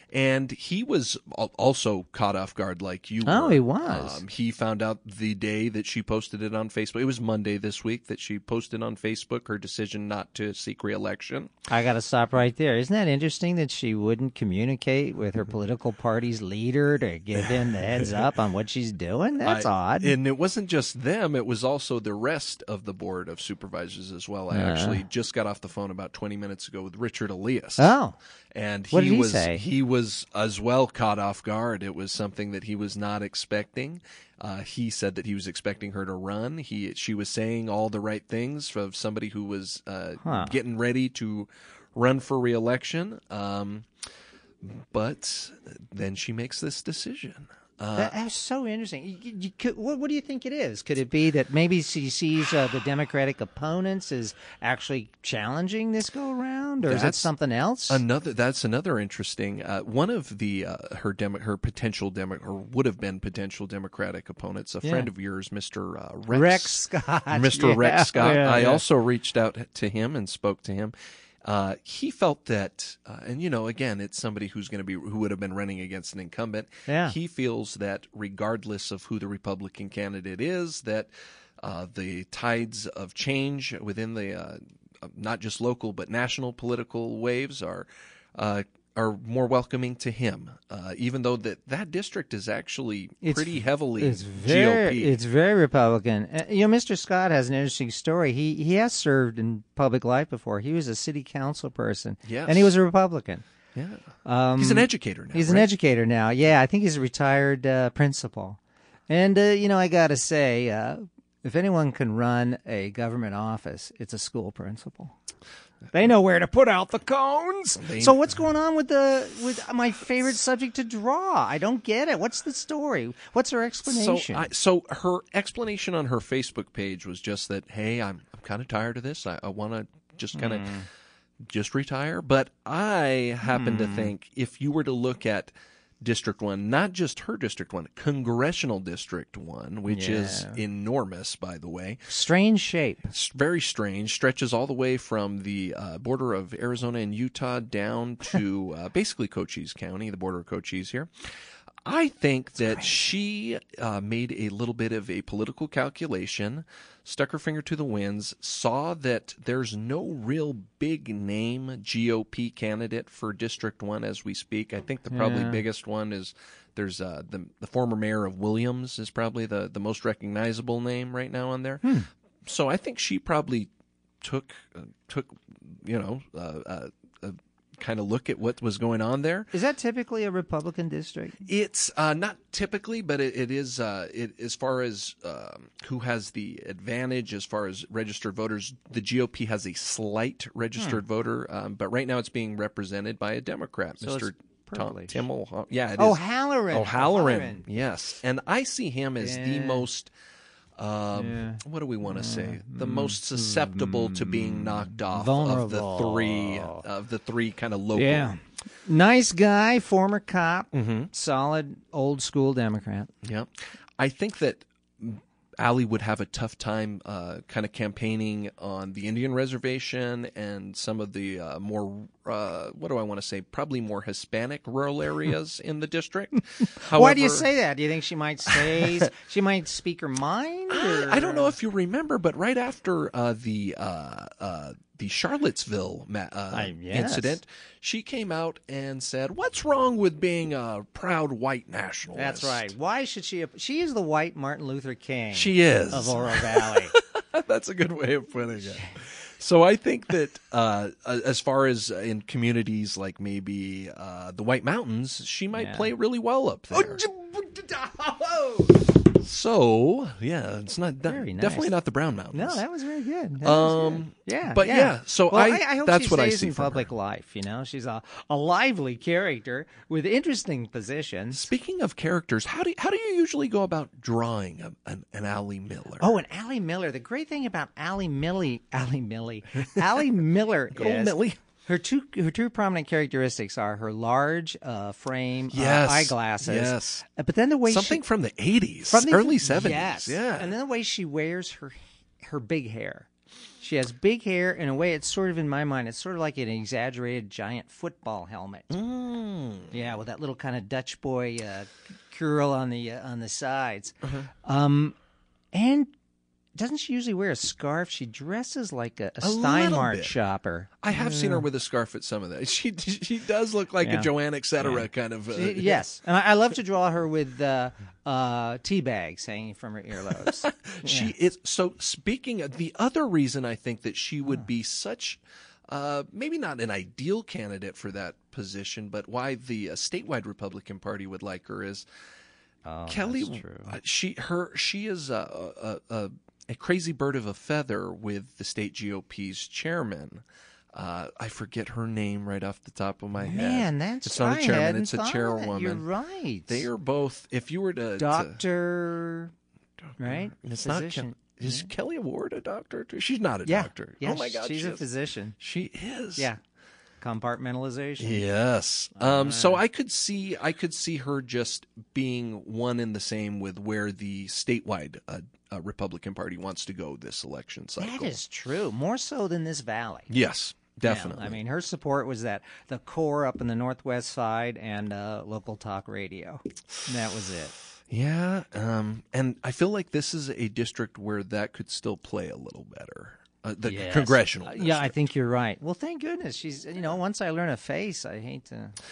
and he was al- also caught off guard, like you. Oh, were. he was. Um, he found out the day that she posted it on Facebook. It was Monday this week that she posted on Facebook her decision not to seek reelection. I got to stop right there. Isn't that interesting that she wouldn't communicate with her political party's leader to give him the heads up on what she's doing? That's I- odd. And it wasn't just them, it was also the rest of the board of supervisors as well. I actually just got off the phone about 20 minutes ago with Richard Elias. Uh-huh. oh, And he, What did he was say? he was as well caught off guard. It was something that he was not expecting. Uh, he said that he was expecting her to run. He she was saying all the right things of somebody who was uh, Huh. getting ready to run for reelection. Um, but then she makes this decision. That- that's so interesting. You, you- you could, what, what do you think it is? Could it be that maybe she sees uh, the Democratic opponents as actually challenging this go around, or is it That's something else? Another that's another interesting uh, one of the uh, her demo, her potential demo, or would have been potential Democratic opponents. A friend of yours, Mister uh, Rex, Rex Scott, Mr. Yeah. Rex Scott. Yeah, I yeah. also reached out to him and spoke to him. Uh, he felt that, uh, and you know, again, it's somebody who's going to be who would have been running against an incumbent. Yeah. He feels that regardless of who the Republican candidate is, that uh, the tides of change within the uh, not just local but national political waves are. Uh, are more welcoming to him, uh, even though that that district is actually It's- pretty heavily It's very, GOP. it's very Republican. Uh, you know, Mr. Scott has an interesting story. He he has served in public life before. He was a city council person, Yes. and he was a Republican. yeah. he's an educator now. um, He's an right? educator now. Yeah, I think he's a retired uh, principal. And uh, you know, I gotta say, uh, if anyone can run a government office, it's a school principal. They know where to put out the cones. So what's going on with the with my favorite subject to draw? I don't get it. What's the story? What's her So, explanation? I, so her explanation on her Facebook page was just that, hey, I'm I'm kind of tired of this. I, I want to just kind of Hmm. Hmm. just retire. But I happen to think if you were to look at District 1, not just her District 1, Congressional District 1, which is Yeah. enormous, by the way. Strange shape. It's very strange, stretches all the way from the uh, border of Arizona and Utah down to uh, basically Cochise County, the border of Cochise here. I think that she uh, made a little bit of a political calculation, stuck her finger to the winds, saw that there's no real big name GOP candidate for District 1 as we speak. I think the probably Yeah. biggest one is there's uh, the, the former mayor of Williams is probably the, the most recognizable name right now on there. So I think she probably took, uh, took you know, uh, uh, uh, kind of look at what was going on there. Is that typically a Republican district? It's uh, not typically, but it, it is. Uh, it, as far as um, who has the advantage, as far as registered voters, the GOP has a slight registered voter, um, but right now it's being represented by a Democrat, Hmm. So it's Mr. Tom privileged. Oh, Timmel. Yeah, it is. O'Halloran. O'Halloran. Oh, Yes, and I see him as the Yeah. most. Um, Yeah. Mm-hmm. What do we want to say? The most susceptible to being knocked off of the Vulnerable. three of the three kind of local. Yeah. Mm-hmm. Nice guy, former cop, solid old school Democrat. Yeah. I think that Ali would have a tough time uh, kind of campaigning on the Indian reservation and some of the uh, more, uh, what do I want to say, probably more Hispanic rural areas in the district. Why do you However, say that? Do you think she might say she might speak her mind? Or? I don't know if you remember, but right after uh, the uh, uh, the Charlottesville ma- uh, I- yes. incident, she came out and said, "What's wrong with being a proud white nationalist?" That's right. Why should she? She is the white Martin Luther King. She is of Oro Valley. That's a good way of putting it. So I think that uh, as far as in communities like maybe uh, the White Mountains, she might Yeah. play really well up Oh, there. So yeah, it's not Very nice. definitely not the Brown Mountains. no, that was very good. That was um, good. yeah, but yeah, so Well, I- hope that's she what I stays see in from her. public life. You know, she's a, a lively character with interesting positions. Speaking of characters, how do how do you usually go about drawing a, an, an Ally Miller? Oh, and Allie Miller. The great thing about Allie Millie, Allie Millie, Allie Miller old is Millie. her two her two prominent characteristics are her large uh, frame uh, Yes, eyeglasses. yes. Uh, but then the way something she, from the eighties, from the- early seventies. Yes. Yeah, And then the way she wears her her big hair. She has big hair in a way. It's sort of in my mind. It's sort of like an exaggerated giant football helmet. Mm. Yeah, with that little kind of Dutch boy uh, curl on the uh, on the sides. Uh-huh. Um, and doesn't she usually wear a scarf? She dresses like a, a, little Steinmark bit. shopper. I have seen her with a scarf at some of that. She she does look like Yeah. a Joanne etc. kind of. Uh, Y- Yes, and I, I love to draw her with uh, uh, tea bags hanging from her earlobes. She is so. Speaking of the other reason, I think that she Hmm. would be such, uh, maybe not an ideal candidate for that position, but why the uh, statewide Republican Party would like her is Oh, Kelly. uh, she her she is a a, a a crazy bird of a feather with the state GOP's chairman. Uh, I forget her name right off the top of my head. Man, that's it's not I a chairman; hadn't it's a thought of that. chairwoman. You're right. They are both. If you were to, to- doctor, right? it's not Physician. Kelly. Is Kelly Ward a doctor? Too? She's not a yeah. doctor. Yeah, oh my God, she's she a is. physician. She is. Yeah, compartmentalization. Yes. Um. So I could see, I could see her just being one and the same with where the statewide uh, uh, Republican Party wants to go this election cycle. That is true. More so than this valley. Yes, Yeah, definitely. I mean, her support was that the core up in the northwest side and uh, local talk radio. And that was it. Yeah, um, and I feel like this is a district where that could still play a little better. Uh, the Yes. congressional. Uh, district. yeah, I think you're right. Well, thank goodness she's. You know, once I learn a face, I hate to.